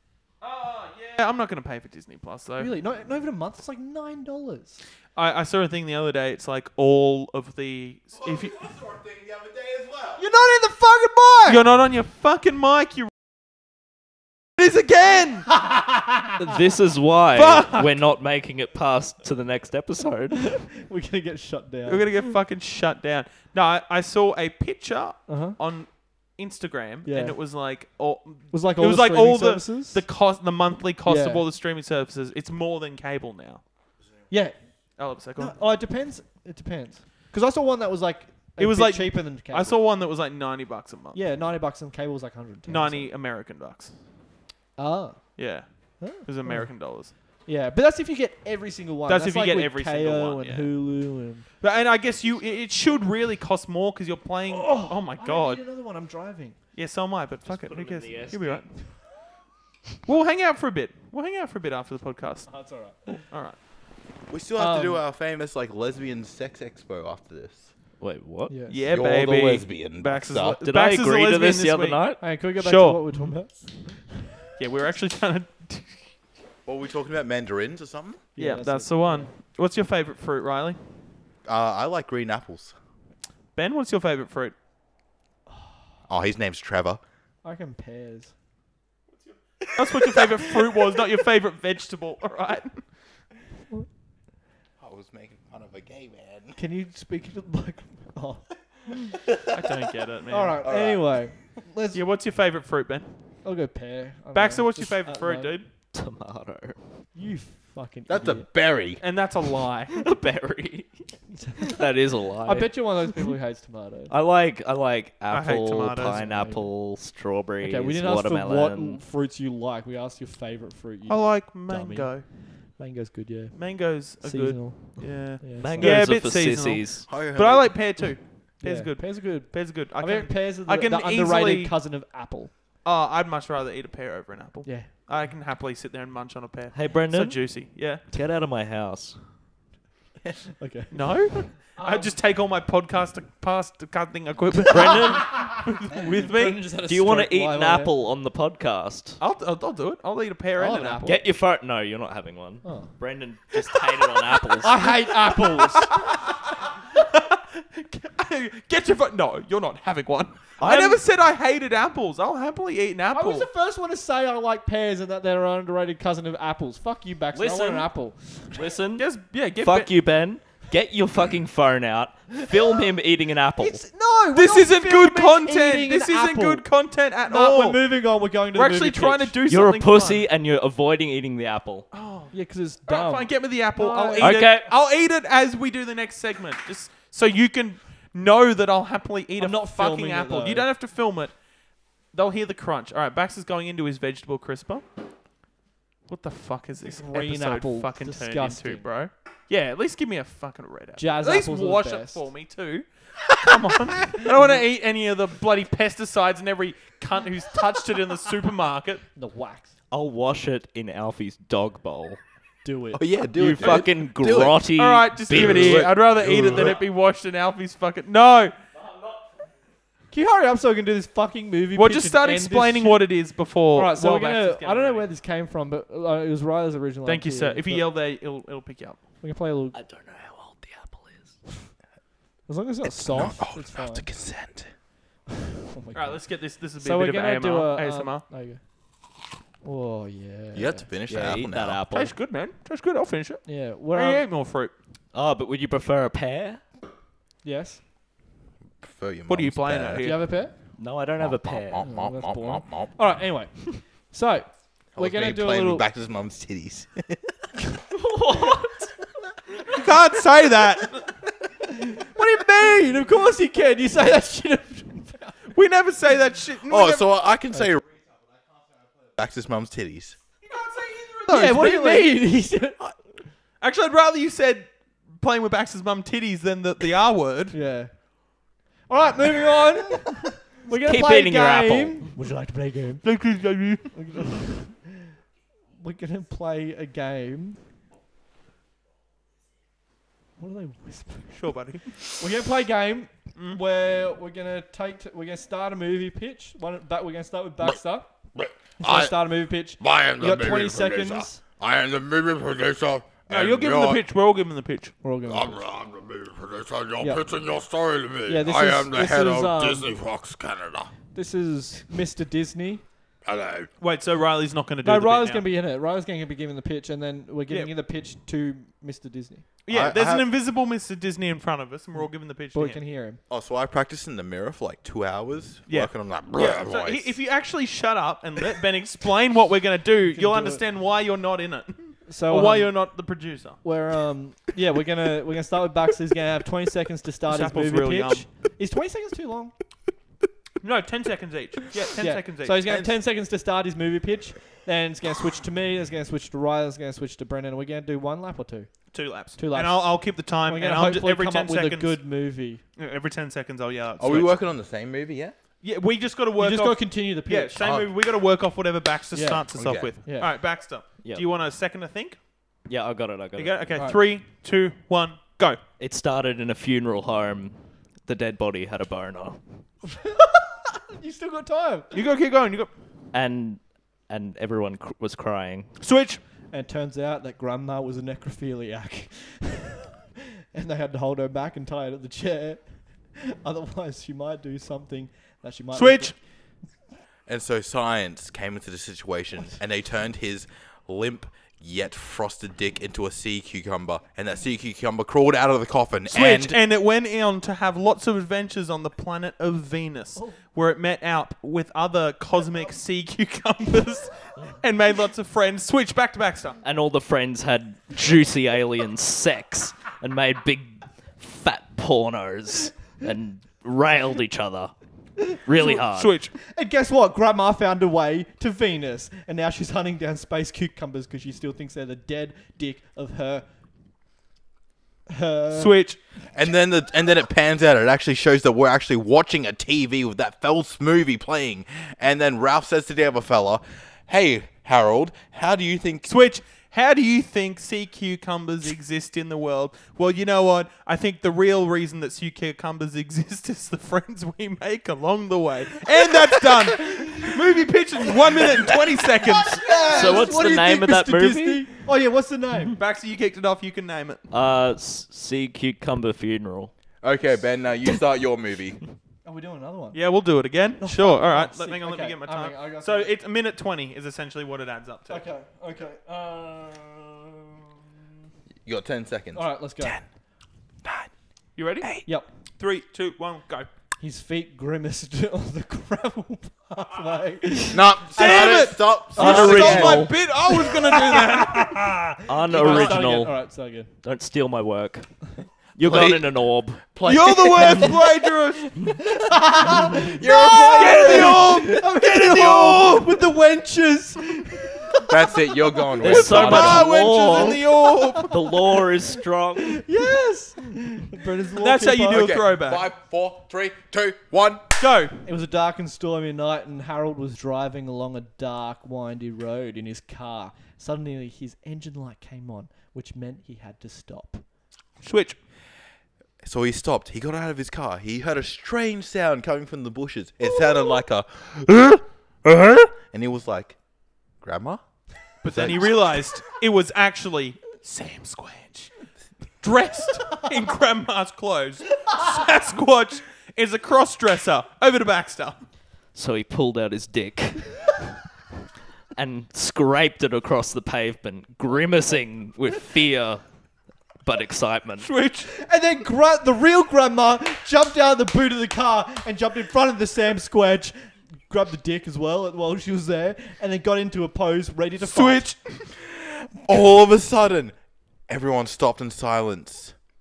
Oh yeah, I'm not gonna pay for Disney Plus though. Really? Not, not even a month. It's like nine dollars. I, I saw a thing the other day. It's like all of the Oh, if you thing the other day as well. You're not in the fucking mic. you're not on your fucking mic, you it is again. this is why Fuck! we're not making it past to the next episode. We're gonna get shut down. We're gonna get fucking shut down. No, I, I saw a picture Uh-huh. on Instagram, Yeah. and it was like all Was like it all was the like streaming all the services? the cost, the monthly cost of Yeah. all the streaming services. It's more than cable now. yeah. Oh, a second. No, oh, it depends. It depends. Because I saw one that was like a It was bit like- cheaper than cable. I saw one that was like ninety bucks a month. yeah, ninety bucks and cable was like hundred. ninety American bucks. Ah. Yeah, Huh? it was oh. American dollars. Yeah, but that's if you get every single one. That's if you like get with every KO single one, and yeah. Oh, Hulu and. But, and I guess you, it, it should really cost more because you're playing. Oh, my I god. need another one. I'm driving. Yeah, so am I. But fuck it. put 'em Who in cares? the S You'll be right. We'll hang out for a bit. We'll hang out for a bit after the podcast. That's all right. Oh, All right. We still have to do Um, our famous like lesbian sex expo after this. Wait, what? Yeah. Yeah, You're baby. the lesbian. Bax is Baxter. le- Did Bax I is a agree to lesbian this the other week. night? Hey, can we go back Sure. to what we we're talking about? Yeah, we were actually trying to. What were we talking about? Mandarins or something? Yeah, that's, it. the one. What's your favorite fruit, Riley? Uh, I like green apples. Ben, what's your favorite fruit? Oh, his name's Trevor. I reckon pears. That's what your favorite fruit was, not your favorite vegetable. All right. I was making fun of a gay man. Can you speak to the mic? Oh. I don't get it, man. All right. right. Anyway, let's. Yeah, what's your favorite fruit, Ben? I'll go pear. I don't Baxter, know, what's your just uh, favorite at fruit, night. dude? Tomato. You fucking. That's a idiot. berry. And that's a lie. A berry. that is a lie. I bet you're one of those people who hates tomatoes. I like I like I hate apple, tomatoes. pineapple, strawberries, Okay, we didn't ask for what watermelon. l- fruits you like. We asked your favorite fruit. You I like mango. Mango's good, yeah. Mangoes are Seasonal. good. Yeah. Yeah, Mangoes so- Yeah, a are bit for seasonal. sissies. But I like pear too. Pear's yeah, good. Pears are good. Pear's good. I, I, can, think pears are the, I can the easily- underrated cousin of apple. oh, I'd much rather eat a pear over an apple. Yeah. I can happily sit there and munch on a pear. Hey so Brendan, juicy. Yeah. get out of my house. Okay. Um, No? I just take all my podcast past cutting equipment Brendan, with Brendan me. just had a do you want stroke to eat live an on air. apple on the podcast? I'll, I'll, I'll do it. I'll eat a pear I'll and an have an apple. apple. Get your phone. No, you're not having one. Oh. Brendan just hated on apples. I hate apples. Get your phone. No, you're not having one. i I'm- never said I hated apples. I'll happily eat an I was apple. the first one to say I like pears and that they're an underrated cousin of apples. Fuck you, Baxter. I Listen. want an apple. Listen, Yes, yeah, get fuck Ben- you, Ben. Get your fucking phone out. Film him eating an apple. It's no. This isn't good eating content. This an isn't apple. good content at No, all. we're moving on. We're going to. We're the actually movie trying pitch. to do You're a something. pussy and you're avoiding eating the apple. Fun. Yeah, because it's All right, dumb. fine, get me the apple. I'll eat No. Okay. it. I'll eat it as we do the next segment, just so you can know that I'll happily eat a I'm not fucking filming it, apple. though. you don't have to film it. They'll hear the crunch. All right, Bax is going into his vegetable crisper. What the fuck is this Green episode apple. fucking turned Disgusting. into, bro? Yeah, at least give me a fucking red apple. Jazz at least apples are the wash it best. for me too. Come on, I don't want to eat any of the bloody pesticides and every cunt who's touched it in the supermarket. the wax. I'll wash it in Alfie's dog bowl. Do it. Oh yeah, do you it. dude. fucking Do it. grotty. All right, just leave it bitch. here. I'd rather eat it than it be washed in Alfie's fucking. No. Can you hurry up so I can do this fucking movie? Well, pitch just and start end this explaining shit? what it is before. All right, so while we're Max gonna, is getting I don't know ready. where this came from, but uh, it was Ryder's original. Thank you, idea, sir. If you but yell there, it'll it'll pick you up. we can play a little. I don't know how old the apple is. As long as it's not soft, it's fine. consent. Oh my All right, God. let's get this. This is a bit, so we're bit of gonna AMR. do a ASMR. Um, there you go. Oh yeah. You have to finish Yeah, that apple eat that now. apple. Tastes good, man. Tastes good. I'll finish it. Yeah. I Where? Um, ate more fruit. Oh, but would you prefer a pear? yes. Prefer your What are you mum's playing dad. at Do here? you have a pair? No, I don't have a pear. Mop, mop, that's mop, boring. mop, mop. All right. Anyway, so That we're was gonna me do a playing with little. Baxter's mum's titties. You can't say that. What do you mean? Of course you can. You say that shit. We never say that shit. We oh, never- so I can say Baxter's mum's titties. yeah. What do you mean? He said- Actually, I'd rather you said playing with Baxter's mum titties than the, the R word. yeah. All right. Moving on. We're gonna Keep play eating a your apple. game. Would you like to play a game? That's We're gonna play a game. What are they whispering? sure, buddy. We're gonna play a game where we're gonna take. T- we're gonna start a movie pitch. One, back, we're gonna start with Baxter. He's gonna I- start a movie pitch. I am You got twenty seconds. I am the movie producer. No, you're giving the pitch. We're all giving the pitch. We're all going. I'm the movie producer. You're Yeah. pitching your story to me. Yeah, this I is- am the this head is, of um, Disney Fox Canada. This is Mr. Disney. Hello. Wait, so Riley's not going to do No, the bit Ryder's now. gonna be in it. Ryder's gonna be giving the pitch, and then we're giving Yeah. you the pitch to Mr. Disney, Yeah, I- there's I an have- invisible Mr. Disney in front of us, and we're all giving the pitch but to we him. can hear him. Oh, so I practiced in the mirror for like two hours. Yeah. Working on that Yeah, brr so i- voice. if you actually shut up and let Ben explain what we're going to do, you'll do it. understand why you're not in it, So Oh, or why um, you're not the producer. We're um yeah we're gonna we're gonna start with Baxter. He's gonna have twenty seconds to start This his apple's movie really pitch. Is twenty seconds too long? No, ten seconds each. Yeah, ten Yeah. seconds each. So he's gonna have ten seconds to start his movie pitch. Then it's gonna switch to me. It's gonna switch to Ryder. It's gonna switch to Brendan. We're gonna do one lap or two. two laps. Two laps. And I'll, I'll keep the time. we're and gonna I'll ju- hopefully every come ten up with seconds, a good movie. yeah, Every ten seconds, I'll yell. out, Are we "Switch." working on the same movie yet? Yeah, we just got to work. you just off- gotta continue the Yeah, pitch. same Oh. movie. We got to work off whatever Baxter Yeah. starts us off Okay. with. Yeah. All right, Baxter. Yeah. Do you want a second to think? Yeah, I got it. I got You it. go? Okay, All right. three, two, one, go. It started in a funeral home. The dead body had a boner, You still got time. You go. Keep going. You go. and and everyone cr- was crying. Switch. And it turns out that grandma was a necrophiliac, and they had to hold her back and tie her to the chair. Otherwise, she might do something that she might Switch. And so science came into the situation, and they turned his limp yet frosted dick into a sea cucumber, and that sea cucumber crawled out of the coffin. Switch, and, and it went on to have lots of adventures on the planet of Venus, where it met out with other cosmic sea cucumbers and made lots of friends. Switch back to Baxter. And all the friends had juicy alien sex and made big fat pornos and railed each other really hard. Switch. And guess what? Grandma found a way to Venus, and now she's hunting down space cucumbers because she still thinks they're the dead dick of her. Her. Switch. and then the and then it pans out. It actually shows that we're actually watching a TV with that Phelps movie playing, and then Ralph says to the other fella, "Hey Harold, how do you think?" Switch. How do you think sea cucumbers exist in the world? Well, you know what? I think the real reason that sea cucumbers exist is the friends we make along the way. And that's done. Movie pitch in one minute and 20 seconds. So what's What the do you name think, of that Mr. movie? Disney? Oh yeah, what's the name? Baxter, you kicked it off. You can name it. Uh, s- sea cucumber funeral. Okay, Ben, now you start your movie. Are we doing another one? Yeah, we'll do it again. Oh, sure. All right. fuck, Let, sick. hang on, let me Okay, get my I mean, I time. got So that. it's a minute 20 is essentially what it adds up to. Okay. Okay. Um, You got ten seconds. all right, let's go. You ready? Yep. Three, two, one, go. His feet grimaced on the gravel pathway. No, Damn stop it! Stop Stop. Stop. Original. Stole my bit. I was going to do that. Unoriginal. All right, so good. Don't steal my work. You're gone Wait. in an orb. You're the worst plagiarist. You're a player. Get in the orb with the wenches. Ah, That's it. You're gone. We're There's so starting much over. I went lore. to the orb. The lore is strong. Yes. That's how you do it. Okay, Throwback. Five, four, three, two, one. Go. It was a dark and stormy night, and Harold was driving along a dark, windy road in his car. Suddenly, his engine light came on, which meant he had to stop. Switch. So he stopped. He got out of his car. He heard a strange sound coming from the bushes. It sounded like a, Uh-huh?" and he was like, "Grandma." But then he realized it was actually Sam Squatch, dressed in grandma's clothes. Sasquatch is a cross dresser. Over to Baxter. So he pulled out his dick and scraped it across the pavement, grimacing with fear but excitement. Which And then gra- the real grandma jumped out of the boot of the car and jumped in front of the Sam Squatch, grabbed the dick as well while she was there, and then got into a pose ready to fight. switch. All of a sudden, everyone stopped in silence.